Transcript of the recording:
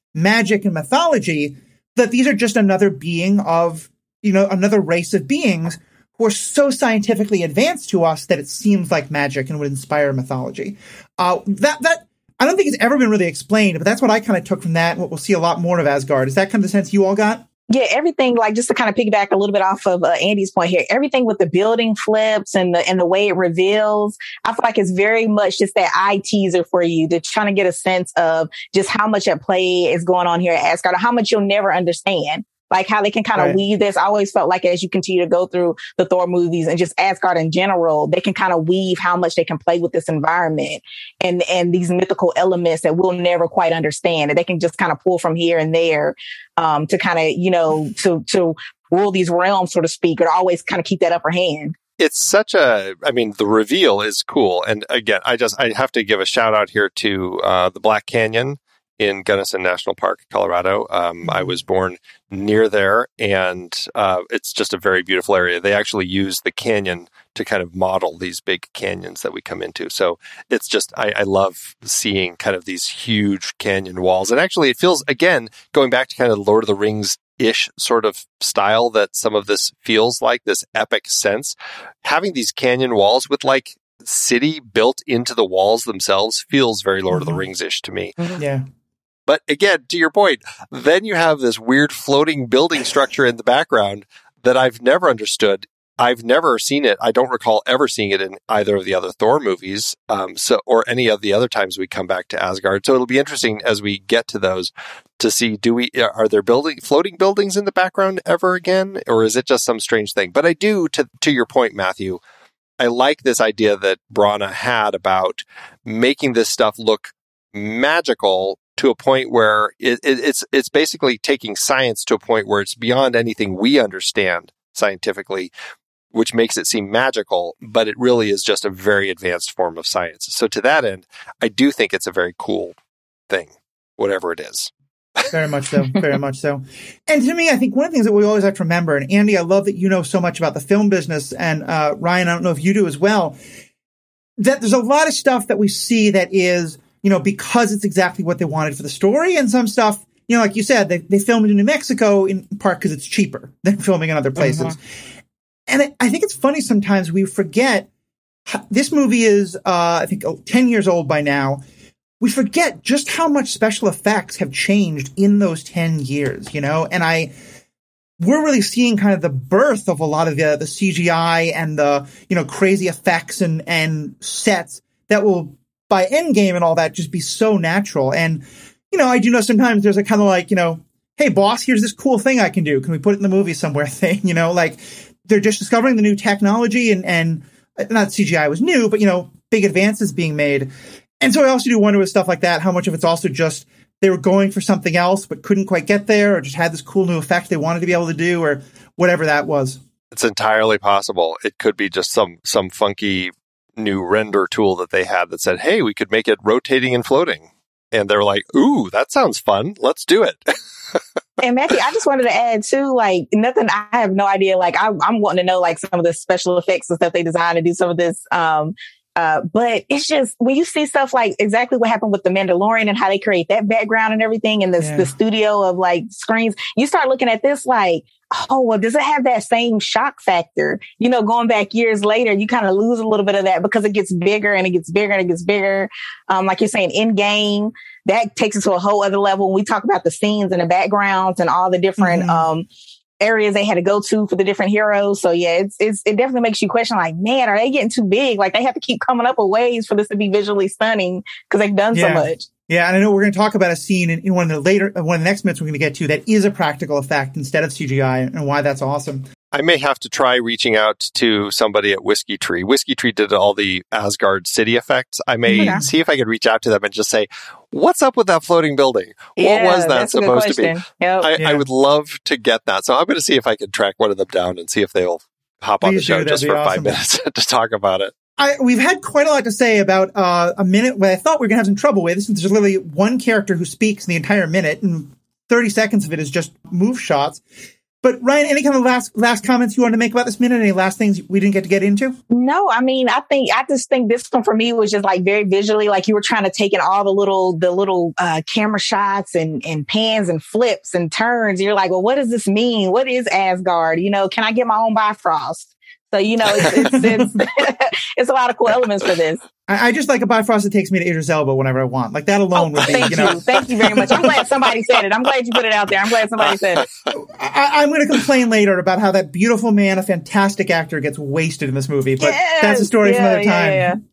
magic and mythology, that these are just another being of, you know, another race of beings who are so scientifically advanced to us that it seems like magic and would inspire mythology. Uh, that, that, I don't think it's ever been really explained, but that's what I kind of took from that. What we'll see a lot more of Asgard. Is that kind of the sense you all got? yeah, everything like just to kind of piggyback a little bit off of uh, Andy's point here, everything with the building flips and the and the way it reveals, I feel like it's very much just that eye teaser for you to trying to get a sense of just how much at play is going on here at Asgard, or how much you'll never understand like how they can kind of right. weave this. I always felt like as you continue to go through the Thor movies and just Asgard in general, they can kind of weave how much they can play with this environment and, and these mythical elements that we'll never quite understand. And they can just kind of pull from here and there, um, to kind of, you know, to, to rule these realms, so to speak, or always kind of keep that upper hand it's such a i mean the reveal is cool and again i just i have to give a shout out here to uh, the black canyon in Gunnison National Park, Colorado. Um, I mm-hmm. was born near there, and uh, it's just a very beautiful area. They actually use the canyon to kind of model these big canyons that we come into. So it's just, I, I love seeing kind of these huge canyon walls. And actually, it feels, again, going back to kind of Lord of the Rings ish sort of style that some of this feels like, this epic sense. Having these canyon walls with like city built into the walls themselves feels very Lord mm-hmm. of the mm-hmm. Rings ish to me. Mm-hmm. Yeah. But again, to your point, then you have this weird floating building structure in the background that I've never understood. I've never seen it. I don't recall ever seeing it in either of the other Thor movies, um, so or any of the other times we come back to Asgard. So it'll be interesting as we get to those to see do we are there building floating buildings in the background ever again, or is it just some strange thing? But I do to to your point, Matthew. I like this idea that Branagh had about making this stuff look magical to a point where it, it, it's it's basically taking science to a point where it's beyond anything we understand scientifically, which makes it seem magical, but it really is just a very advanced form of science. So to that end, I do think it's a very cool thing, whatever it is. very much so. Very much so. And to me, I think one of the things that we always have to remember, and Andy, I love that you know so much about the film business, and uh, Ryanne, I don't know if you do as well, that there's a lot of stuff that we see that is you know, because it's exactly what they wanted for the story. And some stuff, you know, like you said, they, they filmed in New Mexico in part because it's cheaper than filming in other places. Uh-huh. And it, I think it's funny sometimes we forget how, this movie is, uh, I think, 10 years old by now. We forget just how much special effects have changed in those 10 years, you know? And I, we're really seeing kind of the birth of a lot of the, the CGI and the, you know, crazy effects and, and sets that will by Endgame and all that just be so natural. And, you know, I do know sometimes there's a kind of like, you know, hey, boss, here's this cool thing I can do. Can we put it in the movie somewhere thing? You know, like they're just discovering the new technology and, and uh, not CGI was new, but, you know, big advances being made. And so I also do wonder with stuff like that, how much of it's also just they were going for something else, but couldn't quite get there or just had this cool new effect they wanted to be able to do or whatever that was. It's entirely possible. It could be just some some funky new render tool that they had that said, Hey, we could make it rotating and floating. And they're like, Ooh, that sounds fun. Let's do it. and Matthew, I just wanted to add too, like nothing, I have no idea. Like I, am wanting to know like some of the special effects and stuff they designed to do some of this, um, uh, but it's just when you see stuff like exactly what happened with the Mandalorian and how they create that background and everything and the, yeah. the studio of like screens, you start looking at this like, oh, well, does it have that same shock factor? You know, going back years later, you kind of lose a little bit of that because it gets bigger and it gets bigger and it gets bigger. Um, like you're saying, Endgame, that takes it to a whole other level. When we talk about the scenes and the backgrounds and all the different, mm-hmm. um, areas they had to go to for the different heroes. So yeah, it's, it's, it definitely makes you question like, man, are they getting too big? Like they have to keep coming up with ways for this to be visually stunning because they've done yeah. so much. Yeah, and I know we're going to talk about a scene in, in one of the later, one of the next minutes we're going to get to that is a practical effect instead of CGI, and why that's awesome. I may have to try reaching out to somebody at Whiskytree. Whiskey Tree did all the Asgard city effects. I may yeah. see if I could reach out to them and just say, "What's up with that floating building? Yeah, what was that supposed to be?" Yep. I, yeah. I, would love to get that. So I'm going to see if I can track one of them down and see if they'll hop Please on the show just for awesome. five minutes to talk about it. I, we've had quite a lot to say about uh, a minute where I thought we were going to have some trouble with. This is literally one character who speaks the entire minute, and 30 seconds of it is just move shots. But Ryanne, any kind of last last comments you want to make about this minute? Any last things we didn't get to get into? No, I mean, I think I just think this one for me was just like very visually, like you were trying to take in all the little the little uh, camera shots and and pans and flips and turns. You're like, well, what does this mean? What is Asgard? You know, can I get my own Bifrost? So you know, it's it's, it's, it's a lot of cool elements for this. I, I, just like a Bifrost that takes me to Idris Elba whenever I want. Like that oh, alone oh, would be. Thank you, know. thank you very much. I'm glad somebody said it. I'm glad you put it out there. I'm glad somebody said it. I, am going to complain later about how that beautiful man, a fantastic actor, gets wasted in this movie, but yes, that's a story yeah, for another time. Yeah, yeah.